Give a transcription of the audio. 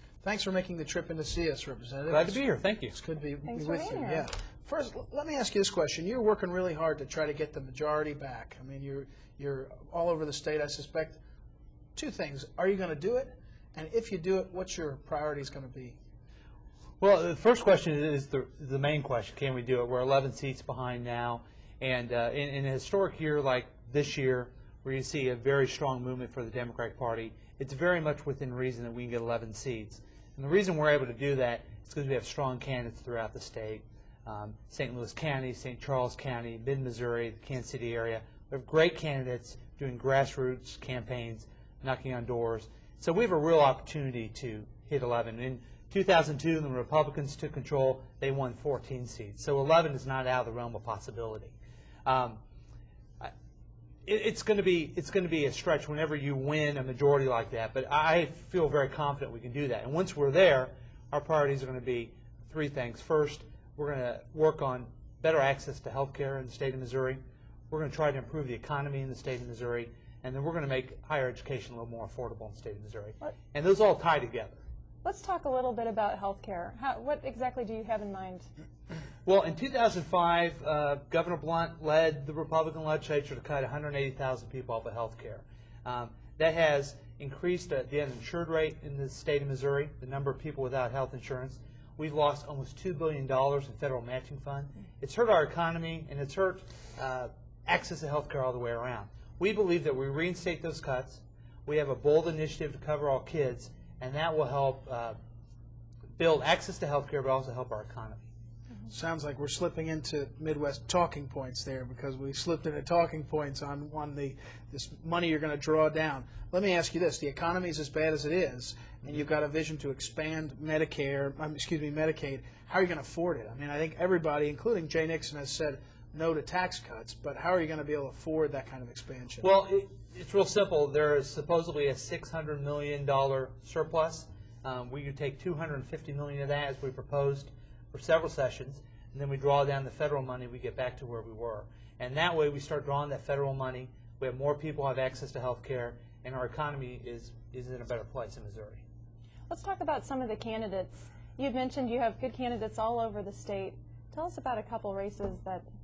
Thanks for making the trip in to see us, Representative. Glad to be here. Thank you. It's good to be, Thanks be for with being you. here. Yeah. First, l- let me ask you this question. You're working really hard to try to get the majority back. I mean, you're you're all over the state. I suspect two things: Are you going to do it? And if you do it, what's your priorities going to be? Well, the first question is the, the main question. Can we do it? We're 11 seats behind now. And uh, in, in a historic year like this year, where you see a very strong movement for the Democratic Party, it's very much within reason that we can get 11 seats. And the reason we're able to do that is because we have strong candidates throughout the state. Um, St. Louis County, St. Charles County, Mid-Missouri, the Kansas City area. We have great candidates doing grassroots campaigns, knocking on doors. So we have a real opportunity to hit 11. In 2002, when the Republicans took control, they won 14 seats. So 11 is not out of the realm of possibility. Um, it, it's going to be it's going to be a stretch whenever you win a majority like that. But I feel very confident we can do that. And once we're there, our priorities are going to be three things. First, we're going to work on better access to health care in the state of Missouri. We're going to try to improve the economy in the state of Missouri. And then we're going to make higher education a little more affordable in the state of Missouri. What- And those all tie together. Let's talk a little bit about health care. How, what exactly do you have in mind? Well, in 2005, uh, Governor Blunt led the Republican legislature to cut 180,000 people off of health care. Um, that has increased uh, the uninsured rate in the state of Missouri, the number of people without health insurance. We've lost almost $2 billion in federal matching fund. It's hurt our economy and it's hurt uh, access to health care all the way around. We believe that we reinstate those cuts. We have a bold initiative to cover all kids, and that will help uh, build access to health care, but also help our economy. Sounds like we're slipping into Midwest talking points there because we slipped into talking points on on the this money you're going to draw down. Let me ask you this: the economy is as bad as it is, and you've got a vision to expand Medicare, um, excuse me, Medicaid. How are you going to afford it? I mean, I think everybody, including Jay Nixon, has said no to tax cuts, but how are you going to be able to afford that kind of expansion? Well, it, it's real simple. There is supposedly a $600 million surplus. Um, we could take 250 million of that, as we proposed for several sessions, and then we draw down the federal money. We get back to where we were, and that way we start drawing that federal money. We have more people have access to health care, and our economy is is in a better place in Missouri. Let's talk about some of the candidates. You've mentioned you have good candidates all over the state. Tell us about a couple races that